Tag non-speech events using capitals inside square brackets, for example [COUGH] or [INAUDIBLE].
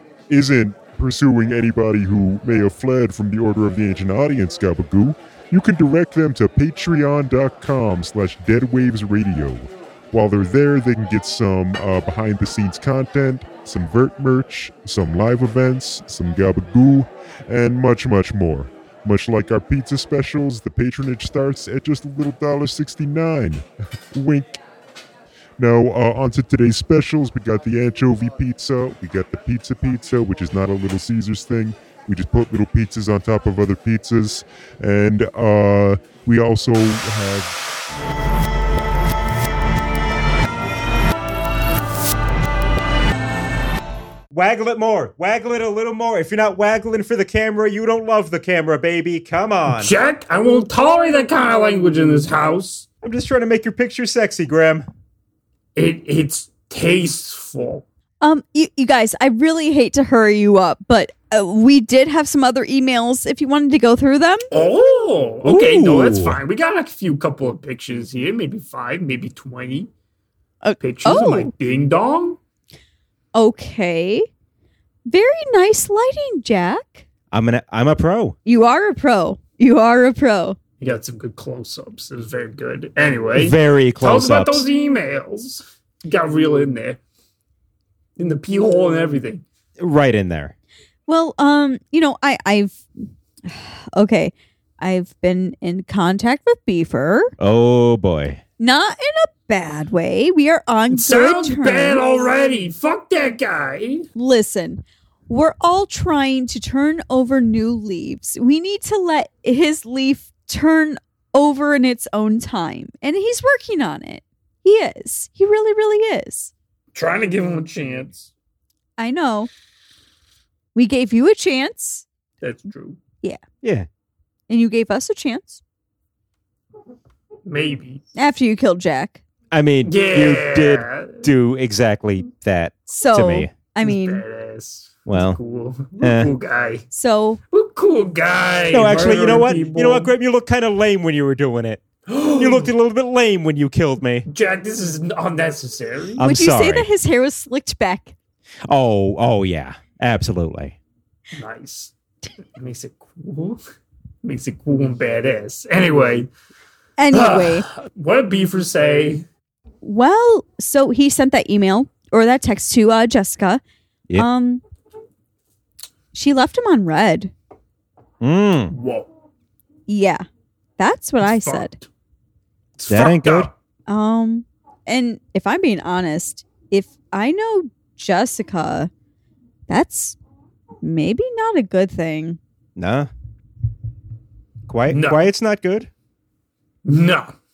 isn't pursuing anybody who may have fled from the Order of the Ancient Audience gabagoo, you can direct them to patreon.com slash deadwavesradio. While they're there, they can get some uh, behind-the-scenes content, some Vert merch, some live events, some gabagoo, and much, much more. Much like our pizza specials, the patronage starts at just a little dollar sixty-nine. [LAUGHS] Wink. Now, uh, on to today's specials. We got the anchovy pizza. We got the pizza pizza, which is not a Little Caesars thing. We just put little pizzas on top of other pizzas, and uh, we also have Waggle it more. Waggle it a little more. If you're not waggling for the camera, you don't love the camera, baby. Come on. Jack, I won't tolerate that kind of language in this house. I'm just trying to make your picture sexy, Graham. It it's tasteful. Um, you, you guys, I really hate to hurry you up, but uh, we did have some other emails if you wanted to go through them. Oh, okay, no, that's Ooh. fine. We got a few couple of pictures here, maybe five, maybe twenty Uh, pictures of my oh. ding dong. Okay. Very nice lighting, Jack. I'm an I'm a pro. You are a pro. You are a pro. You got some good close ups. It was very good. Anyway, Very tell close us about ups. those emails. Got real in there, in the pee hole and everything. Right in there. Well, um, you know, I I've [SIGHS] okay, I've been in contact with Beaver, Oh boy. not in a bad way. We are on It good sounds terms. bad already. Fuck that guy. Listen, we're all trying to turn over new leaves. We need to let his leaf turn over in its own time, and he's working on it. He is. He really, really is. Trying to give him a chance. I know. We gave you a chance, That's true. Yeah. and you gave us a chance Maybe. after you killed Jack. I mean, Yeah. you did do exactly that. So To me. I mean, Badass. Well, He's cool. [LAUGHS] eh. cool guy. so We're cool guy. No, actually, you know murdering what? You know what, people. Graham? You look kind of lame when you were doing it. You looked a little bit lame when you killed me. [GASPS] Jack, this is unnecessary. I'm would you sorry. say that his hair was slicked back? oh, oh yeah, absolutely. nice. It makes it cool. [LAUGHS] Makes it cool and badass. Anyway, [SIGHS] Anyway, [SIGHS] [LAUGHS] what did Beaver say? well, so he sent that email or that text to uh, Jessica. Yep. Um, she left him on red. Mm. Whoa. Yeah, that's what I Fucked. said. It's That ain't fucked up. Um, and if I'm being honest, if I know Jessica, that's maybe not a good thing. Nah. Quiet. No. Quiet's not good. No,